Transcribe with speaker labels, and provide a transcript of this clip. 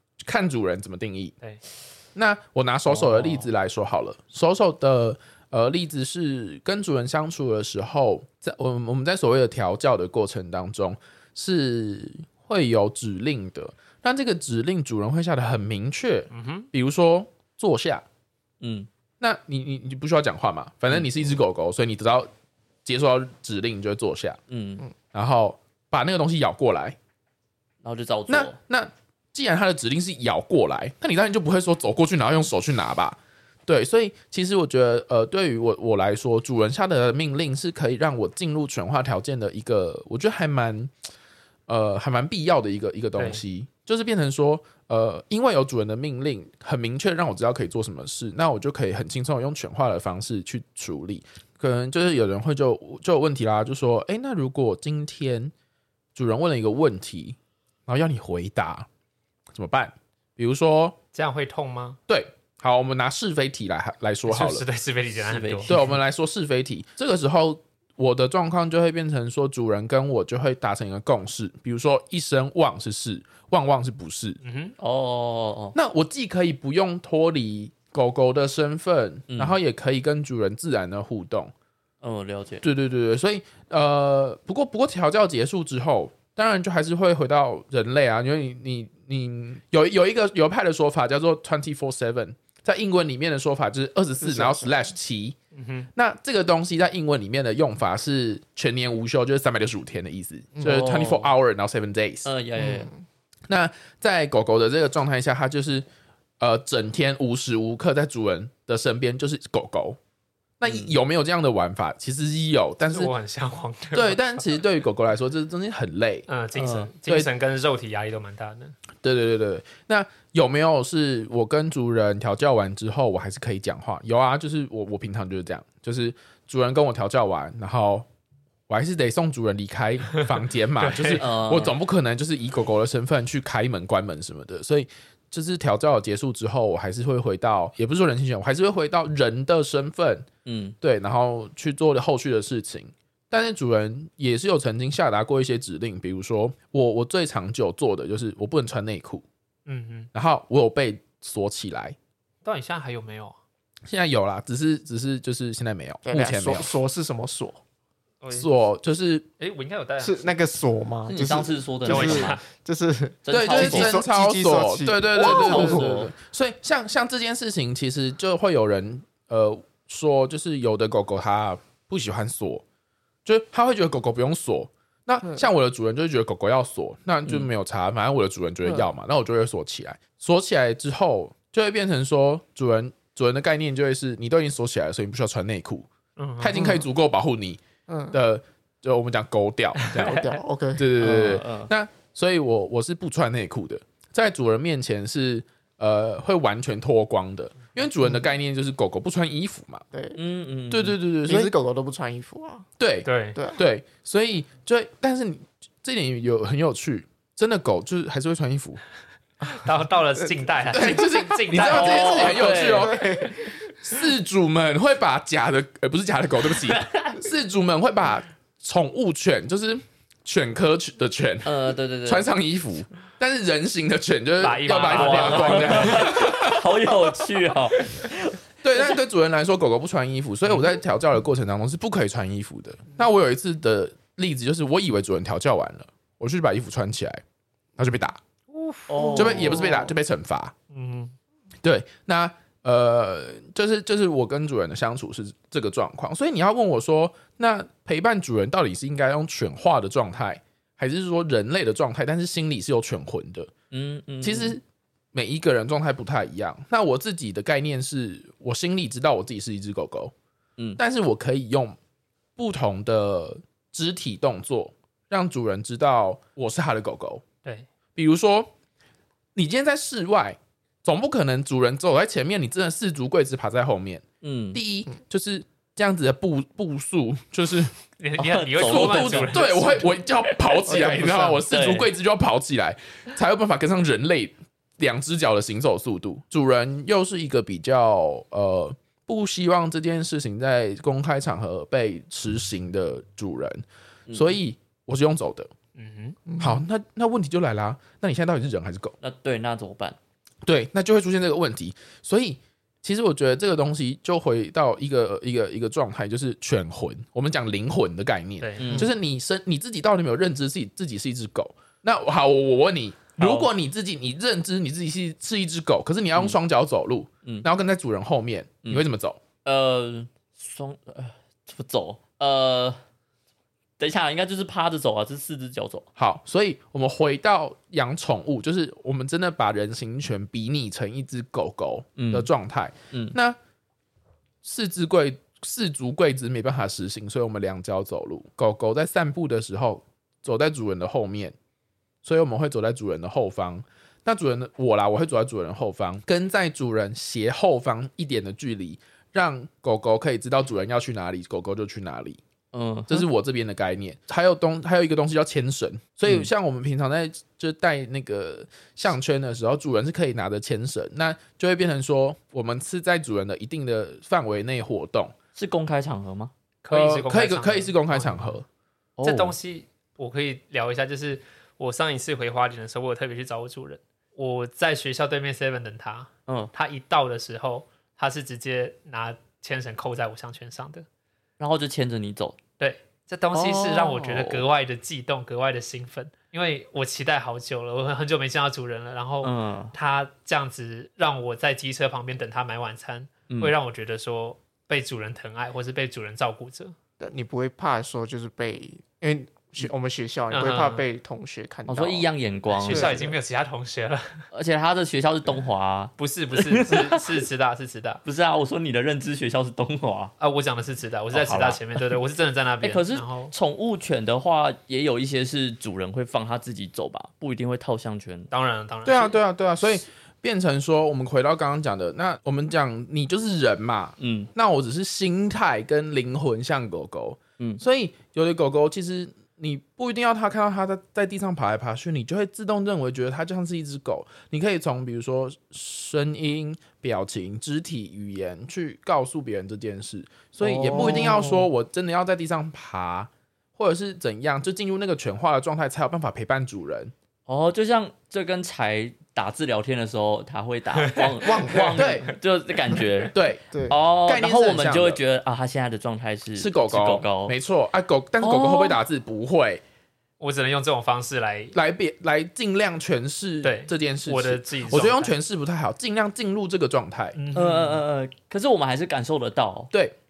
Speaker 1: 看主人怎么定义。
Speaker 2: 对，
Speaker 1: 那我拿手手的例子来说好了，手手的呃例子是跟主人相处的时候，在我们我们在所谓的调教的过程当中是会有指令的，那这个指令主人会下的很明确，
Speaker 2: 嗯哼，
Speaker 1: 比如说坐下，
Speaker 3: 嗯，
Speaker 1: 那你你你不需要讲话嘛，反正你是一只狗狗，所以你只要接受到指令，你就会坐下，
Speaker 3: 嗯，
Speaker 1: 然后把那个东西咬过来。
Speaker 3: 然后就照做。
Speaker 1: 那那既然它的指令是咬过来，那你当然就不会说走过去然后用手去拿吧。对，所以其实我觉得，呃，对于我我来说，主人下的命令是可以让我进入犬化条件的一个，我觉得还蛮，呃，还蛮必要的一个一个东西，就是变成说，呃，因为有主人的命令，很明确让我知道可以做什么事，那我就可以很轻松地用犬化的方式去处理。可能就是有人会就就有问题啦，就说，诶，那如果今天主人问了一个问题，然后要你回答，怎么办？比如说，
Speaker 2: 这样会痛吗？
Speaker 1: 对，好，我们拿是非题来来说好了
Speaker 2: 是。对，是非理解难
Speaker 3: 是
Speaker 2: 很
Speaker 3: 非
Speaker 2: 多
Speaker 3: 题，
Speaker 1: 对，我们来说是非题。这个时候，我的状况就会变成说，主人跟我就会达成一个共识，比如说一声旺是是，旺旺是不是？
Speaker 2: 嗯哼，
Speaker 3: 哦哦哦，
Speaker 1: 那我既可以不用脱离狗狗的身份，然后也可以跟主人自然的互动。
Speaker 3: 嗯，了解。
Speaker 1: 对对对对，所以呃，不过不过调教结束之后，当然就还是会回到人类啊，因为你你你有有一个有一派的说法叫做 twenty four seven，在英文里面的说法就是二十四，嗯然后 slash 七。那这个东西在英文里面的用法是全年无休，就是三百六十五天的意思，就是
Speaker 3: 哦
Speaker 1: twenty four hour，然后 seven days。
Speaker 3: 嗯，呀呀呀，
Speaker 1: 那在狗狗的这个状态下，它就是呃整天无时无刻在主人的身边，就是狗狗。那有没有这样的玩法？其实有，但是
Speaker 2: 这我很向往 的。
Speaker 1: 对，但其实对于狗狗来说，这东西很累。
Speaker 2: 嗯，精神
Speaker 3: 嗯、
Speaker 2: 精神跟肉体压力都蛮大的。
Speaker 1: 对对对对。对那有没有是我跟主人调教完之后，我还是可以讲话？有啊，就是我我平常就是这样，就是主人跟我调教完，然后我还是得送主人离开房间嘛，就是
Speaker 3: 呃，
Speaker 1: 我总不可能就是以狗狗的身份去开门、关门什么的，所以就是调教结束之后，我还是会回到，也不是说人性犬，我还是会回到人的身份，
Speaker 3: 嗯，
Speaker 1: 对，然后去做后续的事情。但是主人也是有曾经下达过一些指令，比如说我我最长久做的就是我不能穿内裤，
Speaker 2: 嗯嗯，
Speaker 1: 然后我有被锁起来，
Speaker 2: 到底现在还有没有？
Speaker 1: 现在有啦，只是只是就是现在没有，
Speaker 4: 对
Speaker 1: 目
Speaker 4: 对
Speaker 1: 前没
Speaker 4: 锁
Speaker 1: 有
Speaker 4: 锁是什么锁？
Speaker 1: 哦锁，就是
Speaker 2: 哎，我应该有带啊。
Speaker 4: 是那个锁吗？
Speaker 3: 是
Speaker 4: 就
Speaker 3: 你
Speaker 4: 是
Speaker 3: 嗯上次说的
Speaker 4: 就是
Speaker 3: 那个吗？
Speaker 4: 就是
Speaker 1: 对，
Speaker 3: 真操
Speaker 1: 就是
Speaker 3: 作
Speaker 1: 贞操
Speaker 4: 机器哦手
Speaker 1: 所，对对
Speaker 4: 机手机
Speaker 1: 对对对对对
Speaker 3: 哇
Speaker 1: 对。所以像像这件事情，其实就会有人呃说，就是有的狗狗它不喜欢锁，就是它会觉得狗狗不用锁。那像我的主人就会觉得狗狗要锁，那
Speaker 4: 嗯
Speaker 1: 就没有差，反正我的主人觉得要嘛，那我就会锁起来。锁起来之后，就会变成说主人主人的概念就会是你都已经锁起来了，所以你不需要穿内裤，
Speaker 2: 嗯，
Speaker 1: 它已经可以足够保护你
Speaker 4: 嗯，
Speaker 1: 的，就我们讲狗屌这样。
Speaker 4: 丢掉 OK，
Speaker 1: 对对对对对。
Speaker 3: 嗯，
Speaker 1: 那所以我我是不穿内裤的，在主人面前是呃会完全脱光的，因为主人的概念就是狗狗不穿衣服嘛。
Speaker 4: 对，
Speaker 3: 嗯嗯，
Speaker 1: 对对对对，所
Speaker 4: 每只
Speaker 1: 以
Speaker 4: 狗狗都不穿衣 服啊，
Speaker 1: 对
Speaker 2: 对，
Speaker 1: 对，所以就但是你这点有很有趣，真的狗就是还是会穿衣服，
Speaker 2: 到到了近 代，就是近
Speaker 1: 你知道这
Speaker 2: 代
Speaker 1: 件事情很有趣哦。
Speaker 4: 对，
Speaker 1: 饲主们会把假的呃不是假的狗，对不起，饲主们会把宠物犬就是犬科的犬
Speaker 3: 呃，对对对，
Speaker 1: 穿上衣服，但是人形的犬就是
Speaker 2: 把衣服
Speaker 1: 要把衣服
Speaker 3: 扒
Speaker 1: 扒
Speaker 3: 光
Speaker 1: 光这样。
Speaker 3: 好有趣哦。
Speaker 1: 对，但是对主人来说，狗狗不穿衣服，所以我在调教的过程当中是不可以穿衣服的。那我有一次的例子就是，我以为主人调教完了，我去把衣服穿起来，然后就被打，
Speaker 3: 哦，
Speaker 1: 就被也不是被打，就被惩罚。
Speaker 2: 嗯，
Speaker 1: 对，那呃，就是就是我跟主人的相处是这个状况，所以你要问我说，那陪伴主人到底是应该用犬化的状态，还是说人类的状态？但是心里是有犬魂的。
Speaker 3: 嗯嗯，
Speaker 1: 其实每一个人状态不太一样。那我自己的概念是我心里知道我自己是一只狗狗，
Speaker 3: 嗯
Speaker 1: 但是我可以用不同的肢体动作让主人知道我是他的狗狗。
Speaker 2: 对，
Speaker 1: 比如说，你今天在室外，总不可能主人走在前面，你真的四足跪姿爬在后面。
Speaker 3: 嗯，
Speaker 1: 第一就是。这样子的步步速就是
Speaker 2: 你
Speaker 1: 哦
Speaker 2: 你很你会
Speaker 3: 走
Speaker 2: 拖
Speaker 3: 路
Speaker 2: 慢
Speaker 1: 速
Speaker 2: 主
Speaker 1: 度
Speaker 2: 人，，
Speaker 1: 对我会我就要跑起
Speaker 4: 我
Speaker 1: 来，
Speaker 4: 也
Speaker 1: 你
Speaker 4: 不
Speaker 1: 知道吗？
Speaker 4: 上
Speaker 1: 我四足
Speaker 3: 对
Speaker 1: 跪姿就要跑起来，才有办法跟上人类两只脚的行走速度。主人又是一个比较呃不希望这件事情在公开场合被实行的主人，
Speaker 3: 嗯
Speaker 1: 所以我是用走的。
Speaker 2: 嗯
Speaker 1: 好，那那问题就来啦，那你现在到底是人还是狗？
Speaker 3: 那对，那怎么办？
Speaker 1: 对，那就会出现这个问题。所以，其实我觉得这个东西就回到一个一个一个状态，就是犬魂，我们讲灵魂的概
Speaker 2: 哼，
Speaker 1: 念，
Speaker 2: 对，
Speaker 3: 嗯，
Speaker 1: 就是你身你自己到底有没有认知自己自己是一只狗？那好，我我问你，
Speaker 3: 好
Speaker 1: 如果你自己你认知你自己是是一只狗，可是你要用双脚走路，
Speaker 3: 嗯
Speaker 1: 然后跟在主人后面，你会怎么走？
Speaker 3: 呃，双呃怎么走？呃，等一下，应该就是趴着走啊，就是四只脚走。
Speaker 1: 好，所以我们回到养宠物，就是我们真的把人形犬比拟成一只狗狗的状态。
Speaker 3: 嗯
Speaker 1: 那四肢跪四足跪姿没办法实行，所以我们两脚走路。狗狗在散步的时候走在主人的后面，所以我们会走在主人的后方。那主人的我啦，我会走在主人的后方，跟在主人斜后方一点的距离，让狗狗可以知道主人要去哪里，狗狗就去哪里。
Speaker 3: 嗯，
Speaker 1: 这是我这边的概念。还有东，还有一个东西叫牵绳，所
Speaker 2: 嗯
Speaker 1: 以像我们平常在就带那个项圈的时候，主人是可以拿着牵绳，那就会变成说，我们是在主人的一定的范围内活动。
Speaker 3: 是公开场合吗？
Speaker 2: 可以
Speaker 1: 呃
Speaker 2: 是公
Speaker 1: 可
Speaker 2: 开
Speaker 1: 以
Speaker 2: 场合哦
Speaker 1: 可以是公开场合，哦
Speaker 2: 这东
Speaker 3: 西
Speaker 2: 西我可以聊一下，就是我上一次回花莲的时候，我有特别去找我主人，我在学校对面 Seven 等他，
Speaker 3: 嗯，
Speaker 2: 他一到的时候，他是直接拿牵绳扣在我项圈上的，
Speaker 3: 然后就牵着你走，
Speaker 2: 这东西是让我觉得
Speaker 3: 哦
Speaker 2: 格外的悸动，格外的兴奋，因为我期待好久了，我很很久没见到主人了，然后
Speaker 3: 嗯，
Speaker 2: 他这样子让我在机车旁边等他买晚餐，
Speaker 3: 嗯
Speaker 2: 会让我觉得说被主人疼爱，或是被主人照顾着。
Speaker 4: 但你不会怕说就是被，因为学我们学校，你不会
Speaker 2: 嗯
Speaker 4: 怕被同学看到。啊
Speaker 3: 我说异样眼光，
Speaker 2: 学校已经没有其他同学了，
Speaker 3: 而且哦他的学校是东华啊、
Speaker 2: 不是不是是 是直大是直大
Speaker 3: 不是啊，我说你的认知学校是东华。
Speaker 2: 啊，我讲的是直大，我是
Speaker 3: 哦
Speaker 2: 在直
Speaker 3: 好啦
Speaker 2: 大前面，对对，我是真的在那
Speaker 3: 哎、
Speaker 2: 边。
Speaker 3: 可是
Speaker 2: 然后
Speaker 3: 宠物犬的话，也有一些是主人会放它自己走吧，不一定会套项圈。
Speaker 2: 当然了当然，
Speaker 1: 对啊，对啊，对啊，所以变成说，我们回到刚刚讲的，那我们讲你就是人嘛，
Speaker 3: 嗯，
Speaker 1: 那我只是心态跟灵魂像狗狗，
Speaker 3: 嗯
Speaker 1: 嗯，所以有的狗狗其实你不一定要它看到它在在地上爬来爬去，你就会自动认为觉得它就像是一只狗。你可以从比如说声音、表情、肢体语言去告诉别人这件事，所以也不一定要说我真的要在地上爬。或者是怎样，就进入那个犬化的状态，才有办法陪伴主人。
Speaker 3: 哦，就像这跟柴打字聊天的时候，他会打忘忘忘，
Speaker 1: 对，
Speaker 3: 就是感 觉
Speaker 1: 对，
Speaker 4: 对，
Speaker 3: 哦。
Speaker 1: 概
Speaker 3: 然
Speaker 1: 念是
Speaker 3: 后我
Speaker 1: 很
Speaker 3: 们
Speaker 1: 像
Speaker 3: 就会
Speaker 1: 的
Speaker 3: 觉得啊，他现在的状态是
Speaker 1: 是狗狗，
Speaker 3: 狗狗，
Speaker 1: 没错啊。狗，但是狗狗会不会
Speaker 3: 哦
Speaker 1: 打字？不会，
Speaker 2: 我只能用这种方式来
Speaker 1: 来别来尽量诠释
Speaker 2: 对
Speaker 1: 这件事情。
Speaker 2: 我的自己状态。
Speaker 1: 我觉得用诠释不太好，尽量进入这个状态。
Speaker 2: 嗯
Speaker 3: 呃呃呃呃，可是我们还是感受得到。
Speaker 1: 对，